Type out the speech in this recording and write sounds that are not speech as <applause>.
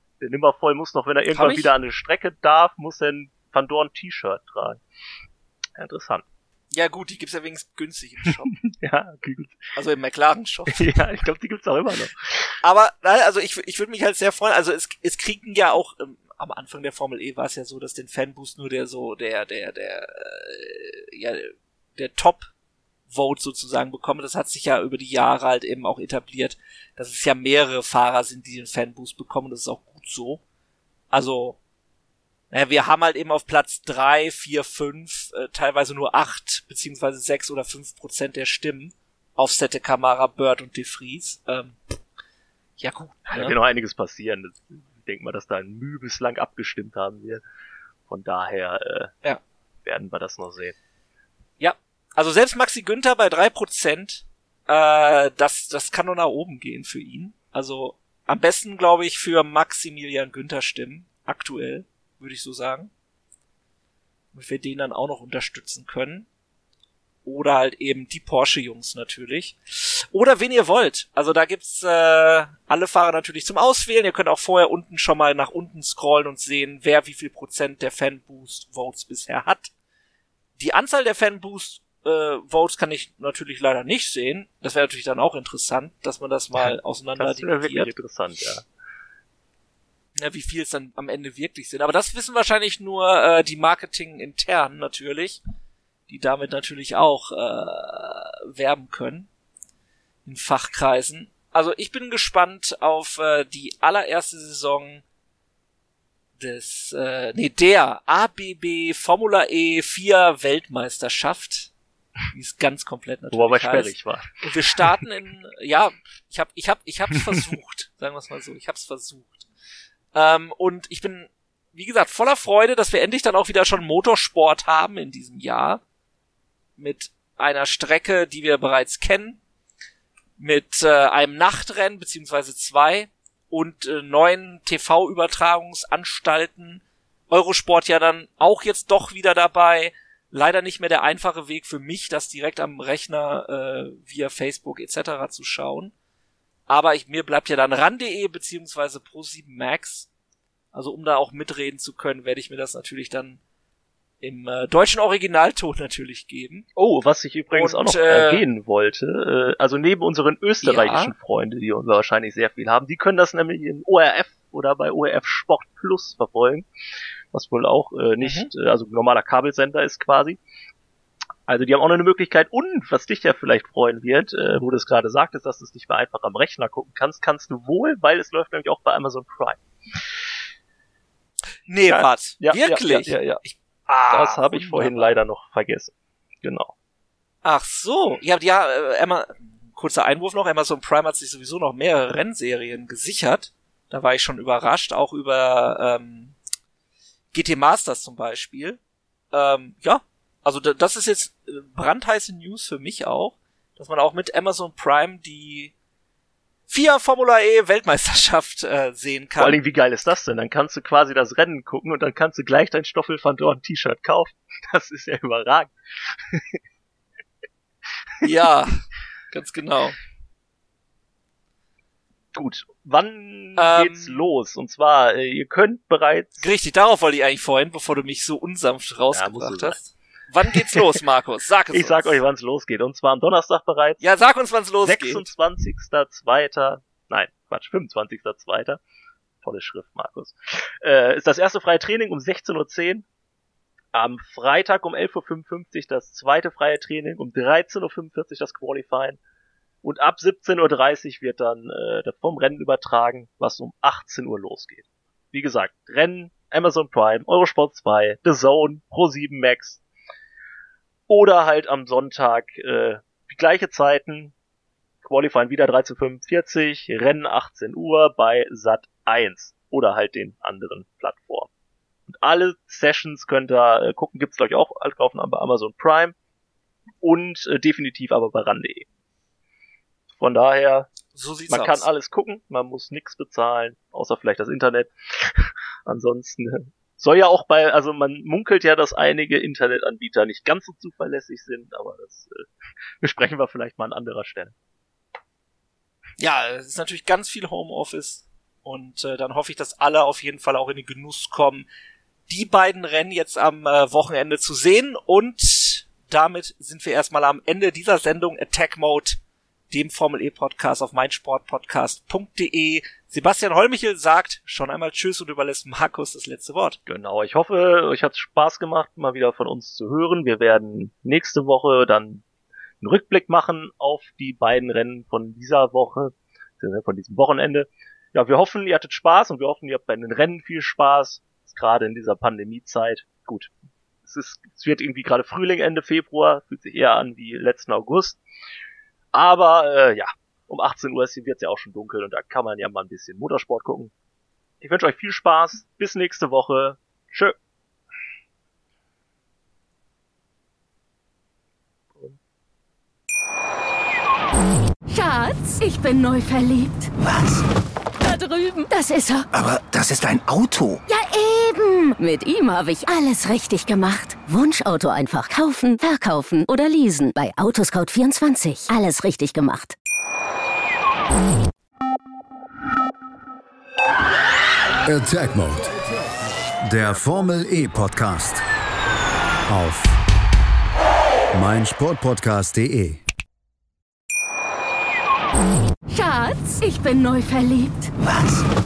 der Nimmervoll muss noch, wenn er irgendwann wieder an eine Strecke darf, muss er ein Van Dorn T-Shirt tragen. Interessant. Ja gut, die gibt's ja wenigstens günstig im Shop. <laughs> ja, gut. Also im McLaren-Shop. <laughs> ja, ich glaube, die gibt's auch immer noch. Aber, also ich, ich würde mich halt sehr freuen, also es, es kriegen ja auch, ähm, am Anfang der Formel E war es ja so, dass den Fanboost nur der so, der, der, der, äh, ja, der Top Vote sozusagen bekommen. Das hat sich ja über die Jahre halt eben auch etabliert, dass es ja mehrere Fahrer sind, die den Fanboost bekommen. Das ist auch gut so. Also, naja, wir haben halt eben auf Platz drei, vier, fünf, äh, teilweise nur acht beziehungsweise sechs oder fünf Prozent der Stimmen auf Sette Kamara, Bird und De Vries. Ähm, ja gut. Ne? Da wird noch einiges passieren. Ich denke mal, dass da ein Mühe bislang abgestimmt haben wir. Von daher äh, ja. werden wir das noch sehen. Ja, also selbst Maxi Günther bei drei Prozent, äh, das, das kann nur nach oben gehen für ihn. Also am besten, glaube ich, für Maximilian Günther stimmen, aktuell, würde ich so sagen. Und wir den dann auch noch unterstützen können. Oder halt eben die Porsche-Jungs natürlich. Oder wen ihr wollt. Also da gibt's äh, alle Fahrer natürlich zum Auswählen. Ihr könnt auch vorher unten schon mal nach unten scrollen und sehen, wer wie viel Prozent der Fanboost-Votes bisher hat. Die Anzahl der Fanboost äh, Votes kann ich natürlich leider nicht sehen. Das wäre natürlich dann auch interessant, dass man das mal <laughs> auseinander das wäre wirklich interessant, ja. Ja, wie viel es dann am Ende wirklich sind. Aber das wissen wahrscheinlich nur äh, die Marketing intern natürlich, die damit natürlich auch äh, werben können in Fachkreisen. Also ich bin gespannt auf äh, die allererste Saison des, äh, nee, der ABB Formula E 4 Weltmeisterschaft die ist ganz komplett natürlich. Wo aber sperrig war. Und wir starten in, ja, ich hab, ich hab, ich hab's <laughs> versucht, sagen wir es mal so, ich hab's versucht. Ähm, und ich bin, wie gesagt, voller Freude, dass wir endlich dann auch wieder schon Motorsport haben in diesem Jahr. Mit einer Strecke, die wir bereits kennen. Mit äh, einem Nachtrennen, beziehungsweise zwei. Und äh, neuen TV-Übertragungsanstalten. Eurosport ja dann auch jetzt doch wieder dabei leider nicht mehr der einfache Weg für mich, das direkt am Rechner äh, via Facebook etc. zu schauen. Aber ich, mir bleibt ja dann ran.de beziehungsweise Pro7 Max. Also um da auch mitreden zu können, werde ich mir das natürlich dann im äh, deutschen Originalton natürlich geben. Oh, was ich übrigens Und, auch noch äh, erwähnen wollte, äh, also neben unseren österreichischen ja. Freunden, die uns wahrscheinlich sehr viel haben, die können das nämlich in ORF oder bei ORF Sport Plus verfolgen was wohl auch äh, nicht, mhm. äh, also normaler Kabelsender ist quasi. Also die haben auch noch eine Möglichkeit und was dich ja vielleicht freuen wird, äh, wo du es gerade sagtest, dass du es nicht mehr einfach am Rechner gucken kannst, kannst du wohl, weil es läuft nämlich auch bei Amazon Prime. Nee, ja, was? Ja, Wirklich? Ja, ja, ja. Ich, ah, das habe ich vorhin leider noch vergessen. Genau. Ach so. Ja, ja, äh, Emma, kurzer Einwurf noch, Amazon Prime hat sich sowieso noch mehrere Rennserien gesichert. Da war ich schon überrascht, auch über ähm, GT Masters zum Beispiel. Ähm, ja, also das ist jetzt äh, brandheiße News für mich auch, dass man auch mit Amazon Prime die FIA Formula E Weltmeisterschaft äh, sehen kann. Vor allem, wie geil ist das denn? Dann kannst du quasi das Rennen gucken und dann kannst du gleich dein Stoffel van Dorn T-Shirt kaufen. <laughs> Das ist ja überragend. <laughs> ja, ganz genau. Gut, wann ähm, geht's los? Und zwar, äh, ihr könnt bereits. Richtig, darauf wollte ich eigentlich vorhin, bevor du mich so unsanft rausgebracht ja, hast. Wann geht's los, Markus? Sag es Ich uns. sag euch, wann es losgeht. Und zwar am Donnerstag bereits. Ja, sag uns, wann es losgeht. 26.02. Nein, Quatsch, 25.02. Tolle Schrift, Markus. Äh, ist das erste freie Training um 16.10 Uhr. Am Freitag um 11.55 Uhr das zweite freie Training, um 13.45 Uhr das Qualifying Und ab 17.30 Uhr wird dann äh, das vom Rennen übertragen, was um 18 Uhr losgeht. Wie gesagt, Rennen, Amazon Prime, Eurosport 2, The Zone, Pro7 Max. Oder halt am Sonntag äh, die gleiche Zeiten. Qualifying wieder 13.45, Rennen 18 Uhr bei Sat 1 oder halt den anderen Plattformen. Und alle Sessions könnt ihr äh, gucken, gibt's glaube ich auch alle kaufen bei Amazon Prime und äh, definitiv aber bei RAN.de. Von daher, So man aus. kann alles gucken, man muss nichts bezahlen, außer vielleicht das Internet. <laughs> Ansonsten äh, soll ja auch bei, also man munkelt ja, dass einige Internetanbieter nicht ganz so zuverlässig sind, aber das äh, <laughs> besprechen wir vielleicht mal an anderer Stelle. Ja, es ist natürlich ganz viel Homeoffice und äh, dann hoffe ich, dass alle auf jeden Fall auch in den Genuss kommen, die beiden Rennen jetzt am äh, Wochenende zu sehen und damit sind wir erstmal am Ende dieser Sendung Attack Mode, dem Formel E Podcast auf meinsportpodcast.de. Sebastian Holmichel sagt schon einmal Tschüss und überlässt Markus das letzte Wort. Genau, ich hoffe, euch hat Spaß gemacht, mal wieder von uns zu hören. Wir werden nächste Woche dann einen Rückblick machen auf die beiden Rennen von dieser Woche, von diesem Wochenende. Ja, wir hoffen, ihr hattet Spaß und wir hoffen, ihr habt bei den Rennen viel Spaß, gerade in dieser Pandemiezeit. Gut, es ist, es wird irgendwie gerade Frühling, Ende Februar, fühlt sich eher an wie letzten August. Aber äh, ja, um 18 Uhr wird es ja auch schon dunkel und da kann man ja mal ein bisschen Motorsport gucken. Ich wünsche euch viel Spaß. Bis nächste Woche. Tschö. Schatz, ich bin neu verliebt. Was? Da drüben. Das ist er. Aber das ist ein Auto. Ja, eben. Mit ihm habe ich alles richtig gemacht. Wunschauto einfach kaufen, verkaufen oder leasen. Bei Autoscout24. Alles richtig gemacht. Attack Mode. Der Formel E Podcast. Auf meinsportpodcast.de. Schatz, ich bin neu verliebt. Was?